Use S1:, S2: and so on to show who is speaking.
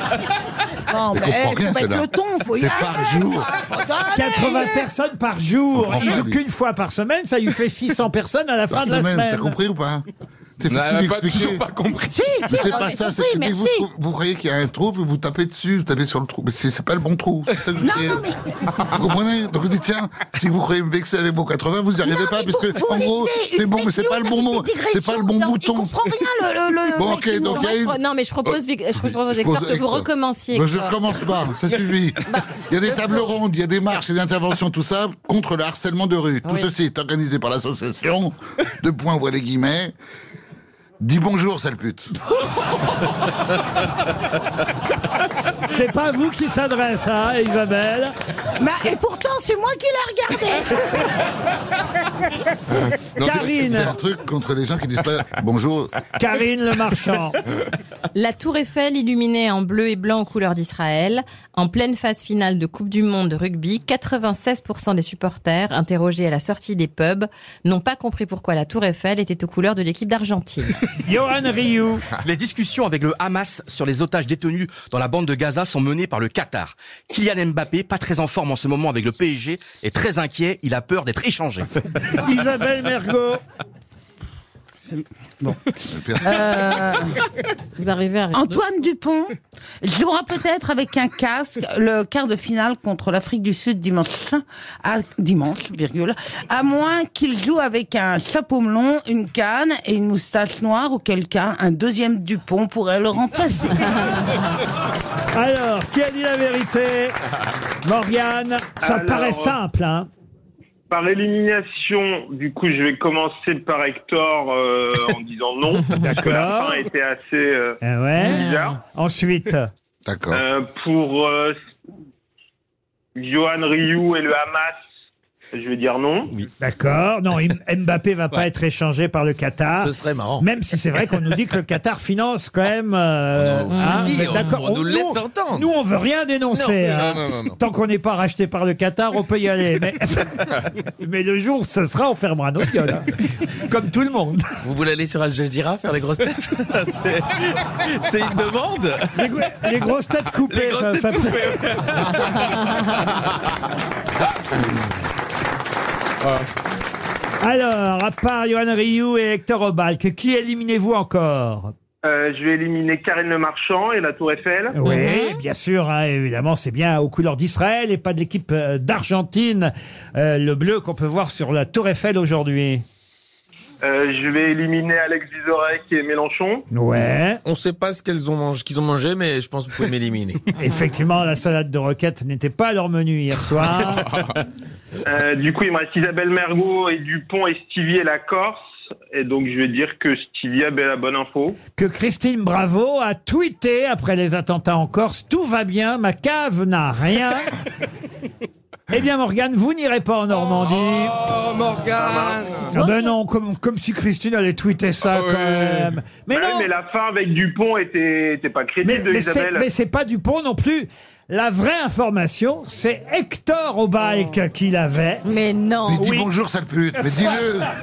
S1: Non,
S2: Elle comprend
S1: mais, eh,
S2: rien,
S1: faut mettre
S2: celle-là.
S1: le ton, faut y
S2: c'est
S1: aller. Ah,
S2: par jour.
S1: Faut y aller.
S3: 80 personnes par jour.
S2: Comprends
S3: Il
S2: pas,
S3: joue
S2: lui.
S3: qu'une fois par semaine, ça lui fait 600 personnes à la fin
S2: Par
S3: de la
S2: semaine, t'as
S3: semaine.
S2: compris ou pas T'es
S4: Non, elle
S2: foutu
S4: a pas toujours
S2: d'expliquer.
S4: pas compris.
S2: Mais c'est
S1: on
S2: pas
S1: avait
S2: ça, c'est que
S1: compris,
S2: dès que vous,
S1: merci.
S2: trou- vous croyez qu'il y a un trou, vous vous tapez dessus, vous tapez sur le trou. Mais c'est c'est pas le bon trou. C'est ça que vous
S1: Non,
S2: dites.
S1: non, mais-
S2: Vous comprenez Donc vous dites, tiens, si vous croyez me vexer avec mon 80, vous n'y arrivez
S1: Non,
S2: pas,
S1: mais
S2: parce que,
S1: vous- vous
S2: en gros,
S1: laissez
S2: c'est
S1: une
S2: bon, mais
S1: fake
S2: c'est pas
S1: news
S2: le bon
S1: avec
S2: mot.
S1: des
S2: C'est pas le
S1: digressions.
S2: bon
S1: Non, Il
S2: bouton.
S1: comprend rien, le. le- le-
S2: Bon,
S1: le-
S2: ok,
S1: qui nous
S2: donc,
S1: en-
S2: il y a une-
S5: Non, mais Ah, je propose, Vic- je propose Hector,
S2: pose
S5: que vous
S2: Hector.
S5: recommenciez.
S2: Ben, je
S5: Hector.
S2: recommence pas, ça suffit.
S1: Bah,
S2: Il y a des tables rondes, il y a des marches, il y a des interventions, tout ça, contre le harcèlement de rue. Tout
S5: Oui.
S2: ceci est organisé par l'association, de points, voit les guillemets. Dis bonjour, sale pute.
S3: C'est pas à vous qui s'adresse, hein, Isabelle.
S1: Mais- et pourtant, c'est moi qui l'ai regardé.
S4: Non, c'est-
S2: C'est
S3: Karine.
S2: un truc contre les gens qui disent pas bonjour.
S3: Karine Le Marchand.
S5: La tour Eiffel illuminée en bleu et blanc aux couleurs d'Israël, en pleine phase finale de Coupe du Monde de rugby, 96% des supporters interrogés à la sortie des pubs n'ont pas compris pourquoi la tour Eiffel était aux couleurs de l'équipe d'Argentine.
S3: Johan Rioux.
S6: Les discussions avec le Hamas sur les otages détenus dans la bande de Gaza sont menées par le Qatar. Kylian Mbappé, pas très en forme en ce moment avec le PSG, est très inquiet, il a peur d'être échangé.
S3: Isabelle Mergot.
S5: Vous arrivez à
S1: Euh, Antoine Dupont jouera peut-être avec un casque le quart de finale contre l'Afrique du Sud dimanche, prochain, à, dimanche, virgule, à moins qu'il joue avec un chapeau melon, une canne et une moustache noire, auquel cas un deuxième Dupont pourrait le remplacer.
S3: Alors, qui a dit la vérité Morgane, ça
S7: Alors,
S3: paraît
S7: euh,
S3: simple, hein
S7: Par élimination, du coup, je vais commencer par Hector euh, en disant non. parce que La
S3: D'accord.
S7: fin était assez euh,
S3: Eh ouais.
S7: bizarre.
S3: Ensuite,
S2: D'accord.
S7: Euh, pour euh, Johan Ryu et le Hamas, je vais dire non.
S3: d'accord, non, M- Mbappé va pas être échangé par le Qatar.
S8: Ce serait marrant.
S3: Même si c'est vrai qu'on nous dit que le Qatar finance quand même. euh,
S8: On nous
S3: hein,
S8: dit,
S3: vous êtes
S8: on-
S3: d'accord
S8: on nous laisse entendre.
S3: Nous, on veut rien dénoncer.
S8: Non,
S3: hein.
S8: non, non, non.
S3: Tant qu'on n'est pas racheté par le Qatar, on peut y aller. Mais, mais le jour où ce sera, on fermera nos gueules. hein. Comme tout le monde.
S8: Vous voulez aller sur Al Jazeera faire les grosses têtes C'est c'est une demande
S3: Les, gros- les grosses têtes coupées,
S8: Les grosses
S3: ça,
S8: têtes
S3: ça peut- Alors, à part Johan Rioux et Hector Obalk, qui éliminez-vous encore
S7: Euh, je vais éliminer Karine Le Marchand et la Tour Eiffel.
S3: Oui,
S5: Mhm.
S3: bien sûr, hein, évidemment, c'est bien aux couleurs d'Israël et pas de l'équipe euh, d'Argentine, euh, le bleu qu'on peut voir sur la Tour Eiffel aujourd'hui.
S7: Euh, je vais éliminer Alex Vizorek et Mélenchon.
S3: Ouais,
S8: On sait pas ce qu'elles ont mangé, qu'ils ont mangé, mais je pense que vous pouvez m'éliminer.
S3: effectivement, la salade de roquette n'était pas à leur menu hier soir.
S7: Euh, du coup, il me reste Isabelle Mergot et Dupont et Stevie et la Corse. Et donc, je vais dire que Stevie avait la bonne info.
S3: que Christine Bravo a tweeté après les attentats en Corse Tout va bien, ma cave n'a rien. eh bien, Morgane, vous n'irez pas en Normandie.
S4: Oh, Morgane
S3: Ah ben non, comme, comme si Christine allait tweeter ça quand même. Mais
S7: Bah oui,
S3: non,
S7: Ah mais la fin avec Dupont était, était pas crédible
S3: mais,
S7: de
S3: mais c'est
S7: Isabelle.
S3: mais c'est pas Dupont non plus. La vraie information, c'est Hector
S7: Oh.
S3: Obalk qui l'avait.
S5: Mais non.
S2: Mais dis
S3: oui.
S2: bonjour, sale pute. Mais dis-le.